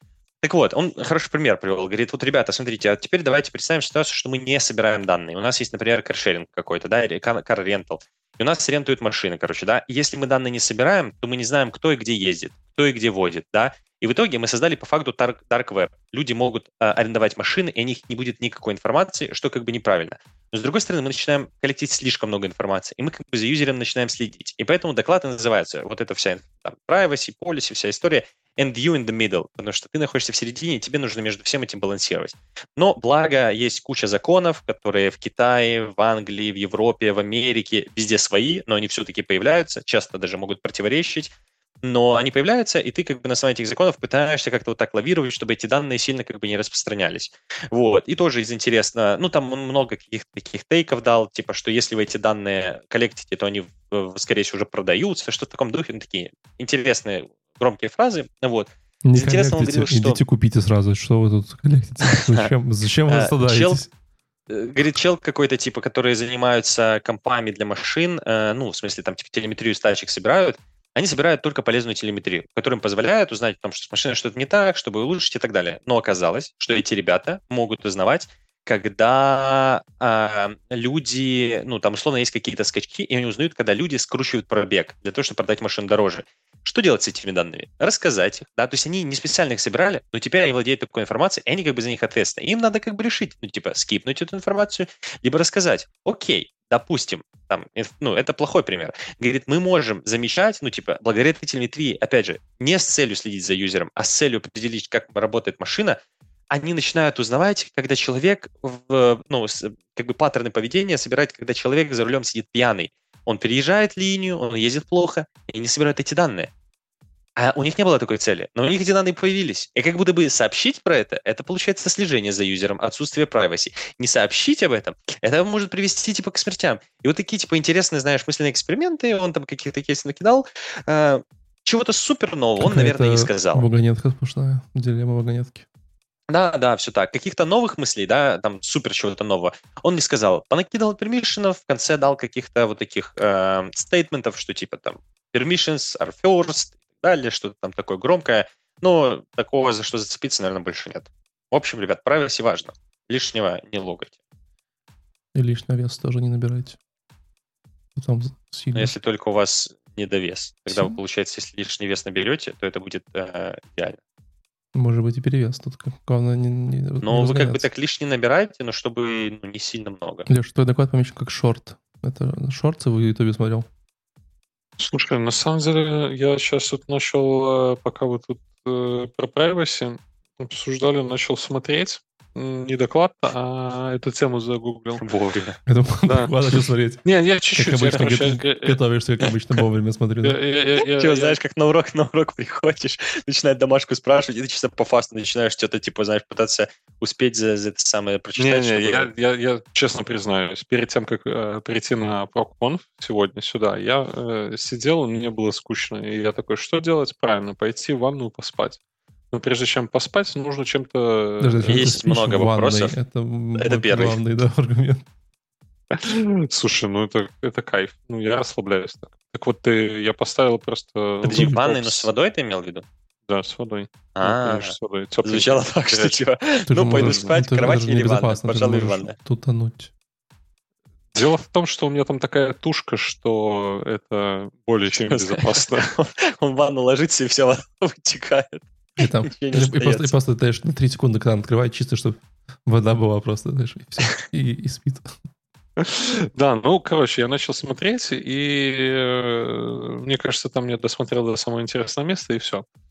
Так вот, он хороший пример привел. Говорит, вот, ребята, смотрите, а теперь давайте представим ситуацию, что мы не собираем данные. У нас есть, например, каршеринг какой-то, да, или кар рентал. И у нас рентуют машины, короче, да. Если мы данные не собираем, то мы не знаем, кто и где ездит, кто и где водит, да. И в итоге мы создали по факту dark, dark web. Люди могут э, арендовать машины, и о них не будет никакой информации, что как бы неправильно. Но с другой стороны, мы начинаем коллектить слишком много информации, и мы как бы за юзером начинаем следить. И поэтому доклад и называется, вот эта вся там, privacy, policy, вся история, and you in the middle, потому что ты находишься в середине, и тебе нужно между всем этим балансировать. Но благо есть куча законов, которые в Китае, в Англии, в Европе, в Америке, везде свои, но они все-таки появляются, часто даже могут противоречить но они появляются, и ты как бы на основании этих законов пытаешься как-то вот так лавировать, чтобы эти данные сильно как бы не распространялись. Вот. И тоже из интересно, ну, там он много каких-то таких тейков дал, типа, что если вы эти данные коллектите, то они, скорее всего, уже продаются, что в таком духе, ну, такие интересные громкие фразы, вот. Не Интересно, он говорил, что... Идите купите сразу, что вы тут коллектите? Зачем, зачем вы страдаетесь? Э, говорит, чел какой-то, типа, которые занимаются компами для машин, э, ну, в смысле, там, типа, телеметрию с тачек собирают, они собирают только полезную телеметрию, которая им позволяет узнать, том, что с машиной что-то не так, чтобы улучшить и так далее. Но оказалось, что эти ребята могут узнавать, когда э, люди, ну, там, условно, есть какие-то скачки, и они узнают, когда люди скручивают пробег для того, чтобы продать машину дороже. Что делать с этими данными? Рассказать их, да, то есть они не специально их собирали, но теперь они владеют такой информацией, и они как бы за них ответственны. Им надо как бы решить, ну, типа, скипнуть эту информацию, либо рассказать, окей, допустим, там, ну, это плохой пример. Говорит, мы можем замечать, ну, типа, благодаря этой телеметрии, опять же, не с целью следить за юзером, а с целью определить, как работает машина, они начинают узнавать, когда человек, в, ну, как бы паттерны поведения собирать, когда человек за рулем сидит пьяный. Он переезжает линию, он ездит плохо, и не собирают эти данные. А у них не было такой цели, но у них эти данные появились. И как будто бы сообщить про это, это получается слежение за юзером, отсутствие privacy. Не сообщить об этом, это может привести типа к смертям. И вот такие типа интересные, знаешь, мысленные эксперименты, он там каких-то кейсов накидал, э, чего-то супер нового он, наверное, не сказал. Вагонетка сплошная, дилемма вагонетки. Да, да, все так. Каких-то новых мыслей, да, там супер чего-то нового, он не сказал. Понакидал пермишенов, в конце дал каких-то вот таких э, стейтментов, что типа там permissions are first, далее, что-то там такое громкое. Но такого, за что зацепиться, наверное, больше нет. В общем, ребят, privacy важно. Лишнего не логайте. И лишний вес тоже не набирайте. Потом сильно. Но если только у вас недовес. Тогда вы, получается, если лишний вес наберете, то это будет э, идеально. Может быть и перевес тут. Главное не, не Но не вы как бы так лишний набираете, но чтобы ну, не сильно много. Леш, твой доклад помечен как шорт. Это шорт в Ютубе смотрел? Слушай, на самом деле я сейчас вот начал, э, пока вы тут э, про privacy обсуждали, начал смотреть не доклад, а эту тему загуглил. Вовремя. Это да. сейчас смотреть. Не, я чуть-чуть. Как обычно, я, короче, готовишься, как обычно, вовремя смотрю. Чего, знаешь, как на урок, на урок приходишь, начинает домашку спрашивать, и ты чисто по фасту начинаешь что-то, типа, знаешь, пытаться успеть за, за это самое прочитать. Не, не, я, я, я честно признаюсь, перед тем, как э, прийти на ProConf сегодня сюда, я э, сидел, мне было скучно, и я такой, что делать? Правильно, пойти в ванну поспать. Но прежде чем поспать, нужно чем-то... Даже Есть много вопросов. Это, это первый. главный да, аргумент. Слушай, ну это, это кайф. Ну, я расслабляюсь так. Так вот, ты, я поставил просто... Подожди, в ванной, но с водой ты имел в виду? Да, с водой. А, ну, с водой. Звучало так, что типа, ну, пойду спать, кровать или ванна? Пожалуй, ванна. Тутануть. Дело в том, что у меня там такая тушка, что это более чем безопасно. Он в ванну ложится, и все вода вытекает. И, там, и, просто, и просто, знаешь, на 3 секунды кран открывает, чисто, чтобы вода была просто, знаешь, и все, и, и спит. Да, ну, короче, я начал смотреть, и э, мне кажется, там я досмотрел до самого интересного места, и все.